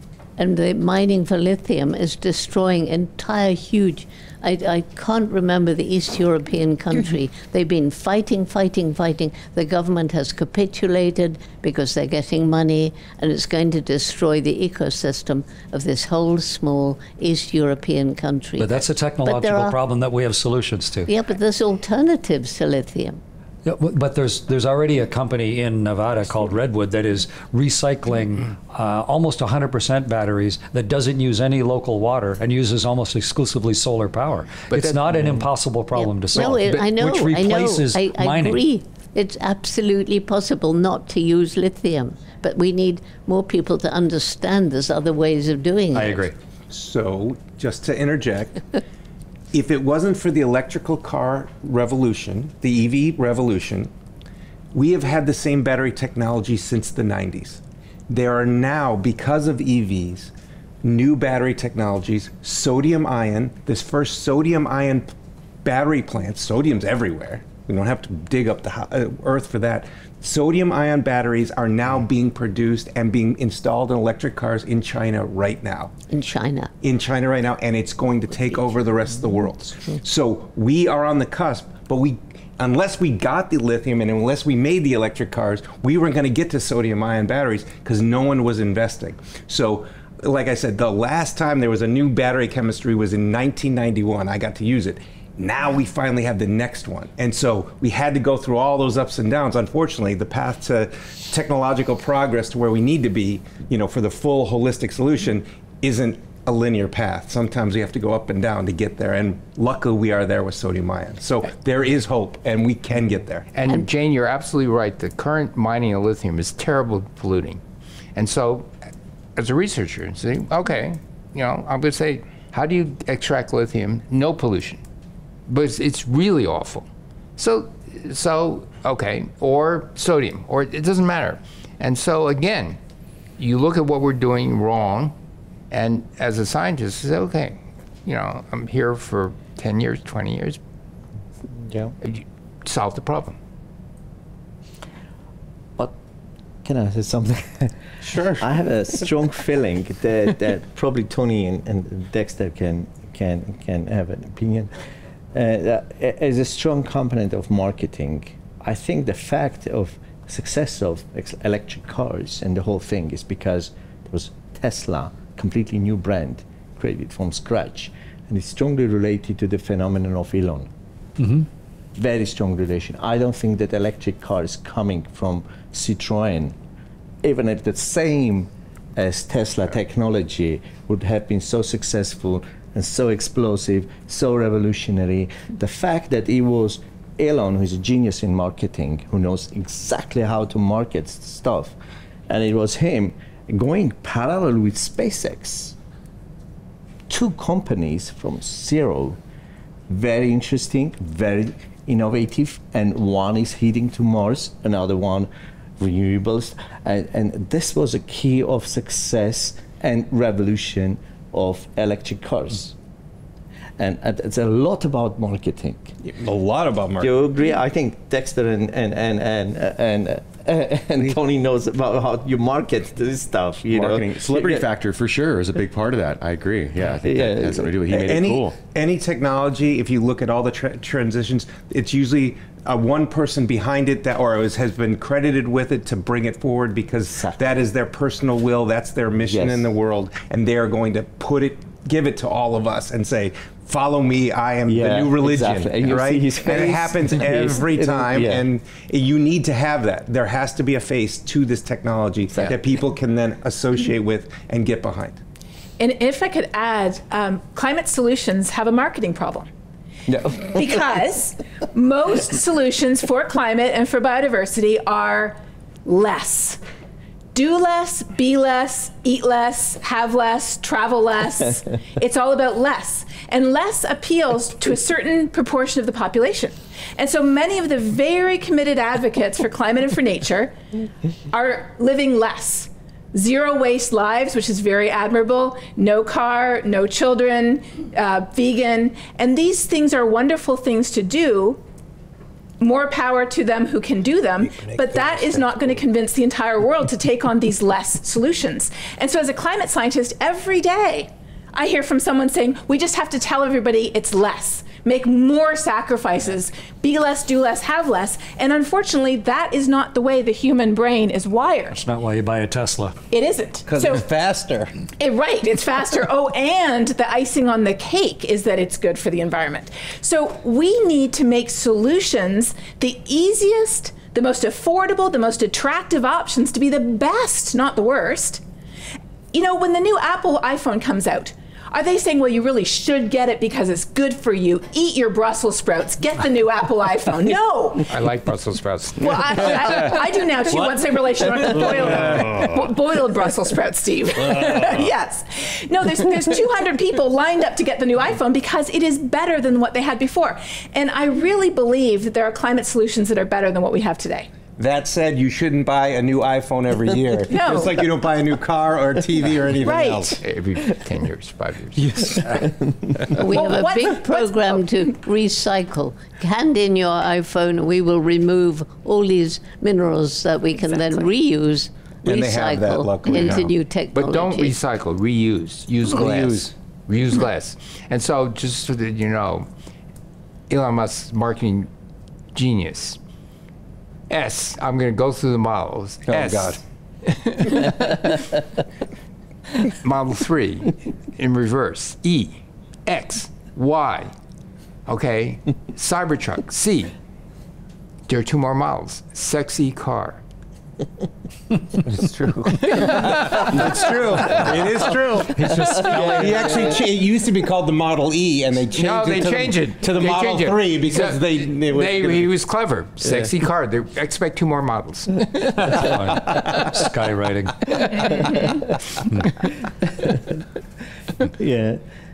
and the mining for lithium is destroying entire huge. I, I can't remember the East European country. They've been fighting, fighting, fighting. The government has capitulated because they're getting money, and it's going to destroy the ecosystem of this whole small East European country. But that's a technological are- problem that we have solutions to. yeah, but there's alternatives to lithium. Yeah, but there's there's already a company in Nevada called Redwood that is recycling uh, almost 100% batteries that doesn't use any local water and uses almost exclusively solar power. But it's that- not an impossible problem to solve. No, solve. it, I know, which I know. replaces I, I mining. agree. It's absolutely possible not to use lithium, but we need more people to understand there's other ways of doing I it. I agree. So, just to interject, if it wasn't for the electrical car revolution, the EV revolution, we have had the same battery technology since the 90s. There are now, because of EVs, new battery technologies, sodium ion, this first sodium ion battery plant, sodium's everywhere. We don't have to dig up the uh, earth for that. Sodium ion batteries are now being produced and being installed in electric cars in China right now in China. in China right now, and it's going to take over the rest of the world. So we are on the cusp, but we, unless we got the lithium and unless we made the electric cars, we weren't going to get to sodium-ion batteries because no one was investing. So. Like I said, the last time there was a new battery chemistry was in 1991. I got to use it. Now we finally have the next one. And so we had to go through all those ups and downs. Unfortunately, the path to technological progress to where we need to be, you know, for the full holistic solution isn't a linear path. Sometimes we have to go up and down to get there. And luckily we are there with sodium ion. So there is hope and we can get there. And Jane, you're absolutely right. The current mining of lithium is terrible polluting. And so, as a researcher, say, okay, you know, I'm going to say, how do you extract lithium? No pollution. But it's, it's really awful. So, so okay, or sodium, or it doesn't matter. And so again, you look at what we're doing wrong, and as a scientist, say, okay, you know, I'm here for 10 years, 20 years, Yeah. you solve the problem. But can I say something? Sure. I have a strong feeling that, that probably Tony and, and Dexter can can can have an opinion. Uh, that a- as a strong component of marketing, I think the fact of success of electric cars and the whole thing is because it was Tesla, completely new brand, created from scratch, and it's strongly related to the phenomenon of Elon. Very strong relation. I don't think that electric cars coming from Citroën, even if the same as Tesla technology, would have been so successful and so explosive, so revolutionary. The fact that it was Elon, who's a genius in marketing, who knows exactly how to market stuff, and it was him going parallel with SpaceX. Two companies from zero very interesting, very innovative, and one is heading to Mars, another one renewables, and, and this was a key of success and revolution of electric cars. and, and it's a lot about marketing. A lot about Do marketing. you agree? I think Dexter and and and and and, uh, and Tony knows about how you market this stuff. You Marketing, know, celebrity Yeah. factor for sure is a big part of that. I agree. Yeah, I think that Yeah. has something to do with. He made any, it cool. Any technology, if you look at all the tra- transitions, it's usually uh, one person behind it that, or is, has been credited with it to bring it forward because Exactly. that is their personal will, that's their mission Yes. in the world, and they are going to put it, give it to all of us and say, "Follow me, I am Yeah, the new religion." exactly. And you right? see his and it happens every time, yeah. and you need to have that. There has to be a face to this technology that people can then associate with and get behind. And if I could add, um, climate solutions have a marketing problem. No. because most solutions for climate and for biodiversity are less. Do less, be less, eat less, have less, travel less. it's all about less. And less appeals to a certain proportion of the population. And so many of the very committed advocates for climate and for nature are living less. Zero waste lives, which is very admirable, no car, no children, uh, vegan. And these things are wonderful things to do. More power to them who can do them, but that is not going to convince the entire world to take on these less solutions. And so, as a climate scientist, every day I hear from someone saying, we just have to tell everybody it's less, make more sacrifices, be less, do less, have less. And unfortunately, that is not the way the human brain is wired. It's not why you buy a Tesla. It isn't. Because So- it's faster. it, right, it's faster. oh, and the icing on the cake is that it's good for the environment. So we need to make solutions the easiest, the most affordable, the most attractive options to be the best, not the worst. You know, when the new Apple iPhone comes out, are they saying, well, you really should get it because it's good for you? Eat your Brussels sprouts. Get the new Apple iPhone. No. I like Brussels sprouts. Well, I, I, I do now too. Once I realize you don't have to boil them. Bo- boiled Brussels sprouts, Steve. yes. No, there's there's 200 people lined up to get the new iPhone because it is better than what they had before. And I really believe that there are climate solutions that are better than what we have today. That said, you shouldn't buy a new iPhone every year. No. Just like you don't buy a new car or a TV or anything Right. else. Every 10 years, five years. Yes. we Well, have a big what's- program to recycle. Hand in your iPhone, we will remove all these minerals that we can then reuse, And they have that, recycle luckily, into now. new But technology. don't recycle, reuse. Use glass. Reuse glass. And so, just so that you know, Elon Musk's marketing genius. S, I'm going to go through the models. Oh, S. God. Model 3 in reverse. E, X, Y. Okay. Cybertruck. C. There are two more models. Sexy car. It's true. It's true. It is true. It's just he actually cha- it used to be called the Model E, and they changed No, it. to changed the, it to the They Model changed it. Three because So they, it was they- gonna- he was clever. Sexy car. They expect two more models. Skywriting. Yeah.